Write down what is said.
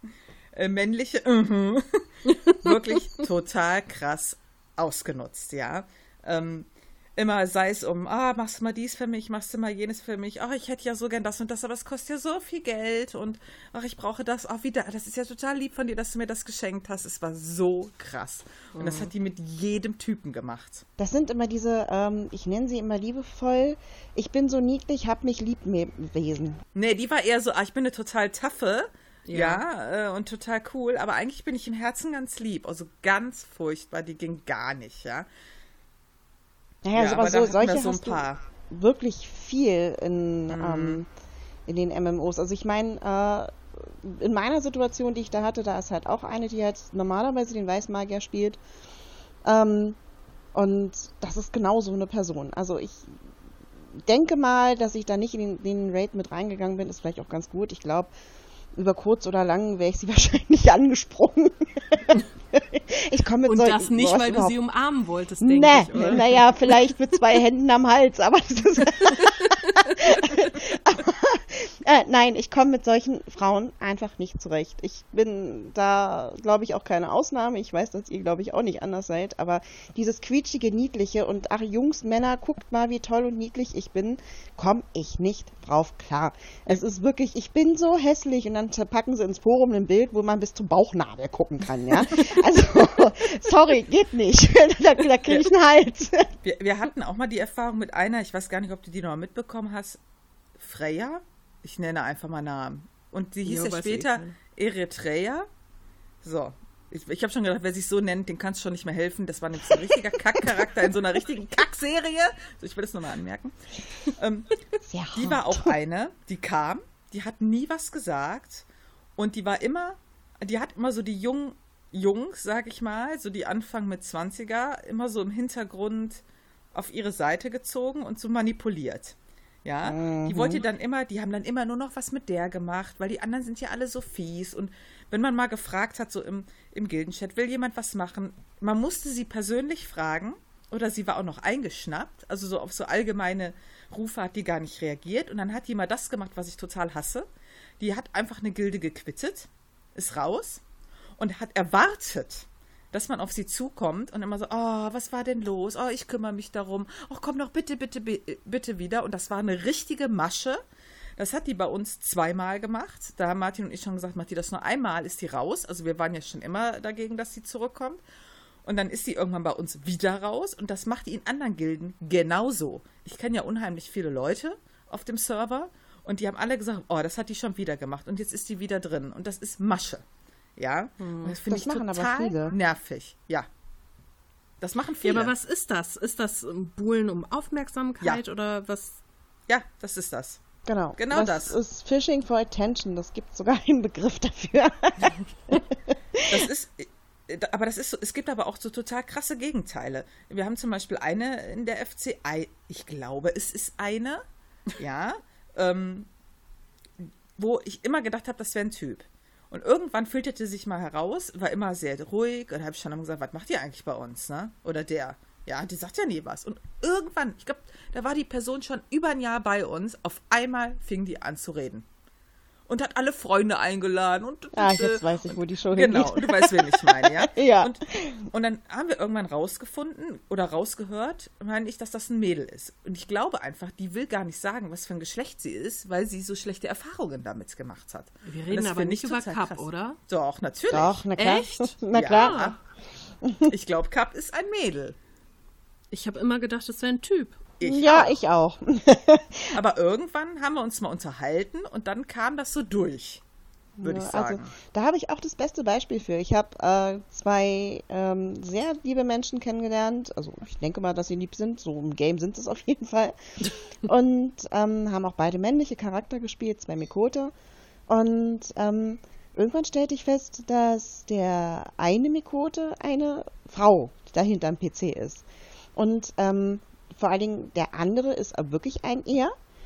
äh, männliche, uh wirklich total krass ausgenutzt, ja. Ähm, immer sei es um, ah, machst du mal dies für mich, machst du mal jenes für mich, ach, ich hätte ja so gern das und das, aber es kostet ja so viel Geld und ach, ich brauche das auch wieder. Das ist ja total lieb von dir, dass du mir das geschenkt hast. Es war so krass. Und mhm. das hat die mit jedem Typen gemacht. Das sind immer diese, ähm, ich nenne sie immer liebevoll, ich bin so niedlich, hab mich lieb Wesen. Nee, die war eher so, ah, ich bin eine total taffe. Ja, ja äh, und total cool, aber eigentlich bin ich im Herzen ganz lieb. Also ganz furchtbar, die ging gar nicht, ja. Naja, ja, aber so, solche so hast du wirklich viel in, mhm. ähm, in den MMOs. Also ich meine, äh, in meiner Situation, die ich da hatte, da ist halt auch eine, die halt normalerweise den Weißmagier spielt. Ähm, und das ist genau so eine Person. Also ich denke mal, dass ich da nicht in den, den Raid mit reingegangen bin, ist vielleicht auch ganz gut. Ich glaube, über kurz oder lang wäre ich sie wahrscheinlich angesprungen. ich komme mit Und so, das nicht, weil du sie umarmen wolltest, denke nee, ich. Oder? Naja, vielleicht mit zwei Händen am Hals, aber das ist. aber, äh, nein, ich komme mit solchen Frauen einfach nicht zurecht. Ich bin da, glaube ich, auch keine Ausnahme. Ich weiß, dass ihr, glaube ich, auch nicht anders seid. Aber dieses quietschige, niedliche und ach, Jungs, Männer, guckt mal, wie toll und niedlich ich bin, komme ich nicht drauf klar. Es ist wirklich, ich bin so hässlich und dann packen sie ins Forum ein Bild, wo man bis zum Bauchnabel gucken kann, ja. Also, sorry, geht nicht. da, da kriege ich einen Hals. Wir, wir hatten auch mal die Erfahrung mit einer, ich weiß gar nicht, ob du die noch mal mitbekommen hast, Freya, ich nenne einfach mal Namen. Und die hieß jo, ja später Eritrea. So. Ich, ich habe schon gedacht, wer sich so nennt, den kannst du schon nicht mehr helfen. Das war nämlich so ein richtiger Kackcharakter in so einer richtigen Kackserie. So, ich will das nochmal anmerken. Ähm, die war auch eine, die kam, die hat nie was gesagt. Und die war immer, die hat immer so die jungen Jungs, sag ich mal, so die Anfang mit 20er, immer so im Hintergrund auf ihre Seite gezogen und so manipuliert. Ja, mhm. die wollte dann immer, die haben dann immer nur noch was mit der gemacht, weil die anderen sind ja alle so fies. Und wenn man mal gefragt hat, so im, im Gildenchat, will jemand was machen, man musste sie persönlich fragen oder sie war auch noch eingeschnappt. Also so auf so allgemeine Rufe hat die gar nicht reagiert. Und dann hat die mal das gemacht, was ich total hasse. Die hat einfach eine Gilde gequittet, ist raus und hat erwartet, dass man auf sie zukommt und immer so, oh, was war denn los? Oh, ich kümmere mich darum. Oh, komm doch bitte, bitte, bitte wieder. Und das war eine richtige Masche. Das hat die bei uns zweimal gemacht. Da haben Martin und ich schon gesagt, macht die das nur einmal, ist die raus. Also wir waren ja schon immer dagegen, dass sie zurückkommt. Und dann ist sie irgendwann bei uns wieder raus. Und das macht die in anderen Gilden genauso. Ich kenne ja unheimlich viele Leute auf dem Server. Und die haben alle gesagt, oh, das hat die schon wieder gemacht. Und jetzt ist die wieder drin. Und das ist Masche. Ja, hm. das finde ich total nervig. Ja. Das machen viele. Ja, aber was ist das? Ist das Buhlen um Aufmerksamkeit ja. oder was? Ja, das ist das. Genau. Genau das. Das ist Fishing for Attention. Das gibt sogar einen Begriff dafür. das ist, aber das ist so, es gibt aber auch so total krasse Gegenteile. Wir haben zum Beispiel eine in der FC, ich glaube, es ist eine, ja, ähm, wo ich immer gedacht habe, das wäre ein Typ. Und irgendwann filterte sich mal heraus, war immer sehr ruhig und habe ich schon gesagt, was macht ihr eigentlich bei uns, ne? Oder der. Ja, die sagt ja nie was. Und irgendwann, ich glaube, da war die Person schon über ein Jahr bei uns, auf einmal fing die an zu reden und hat alle Freunde eingeladen. Und, ah, jetzt weiß ich, wo die Show Genau, hingeht. du weißt, wen ich meine, ja? ja. Und, und dann haben wir irgendwann rausgefunden oder rausgehört, meine ich, dass das ein Mädel ist. Und ich glaube einfach, die will gar nicht sagen, was für ein Geschlecht sie ist, weil sie so schlechte Erfahrungen damit gemacht hat. Wir reden aber nicht über Cup, krass. oder? Doch, natürlich. Doch, na klar. Echt? na klar. Ja. Ich glaube, Cup ist ein Mädel. Ich habe immer gedacht, das wäre ein Typ. Ich ja, auch. ich auch. Aber irgendwann haben wir uns mal unterhalten und dann kam das so durch, würde ja, ich sagen. Also, da habe ich auch das beste Beispiel für. Ich habe äh, zwei ähm, sehr liebe Menschen kennengelernt. Also ich denke mal, dass sie lieb sind. So im Game sind es auf jeden Fall. und ähm, haben auch beide männliche Charakter gespielt, zwei Mikote. Und ähm, irgendwann stellte ich fest, dass der eine Mikote eine Frau dahinter am PC ist. Und ähm, vor allen Dingen der andere ist wirklich ein Er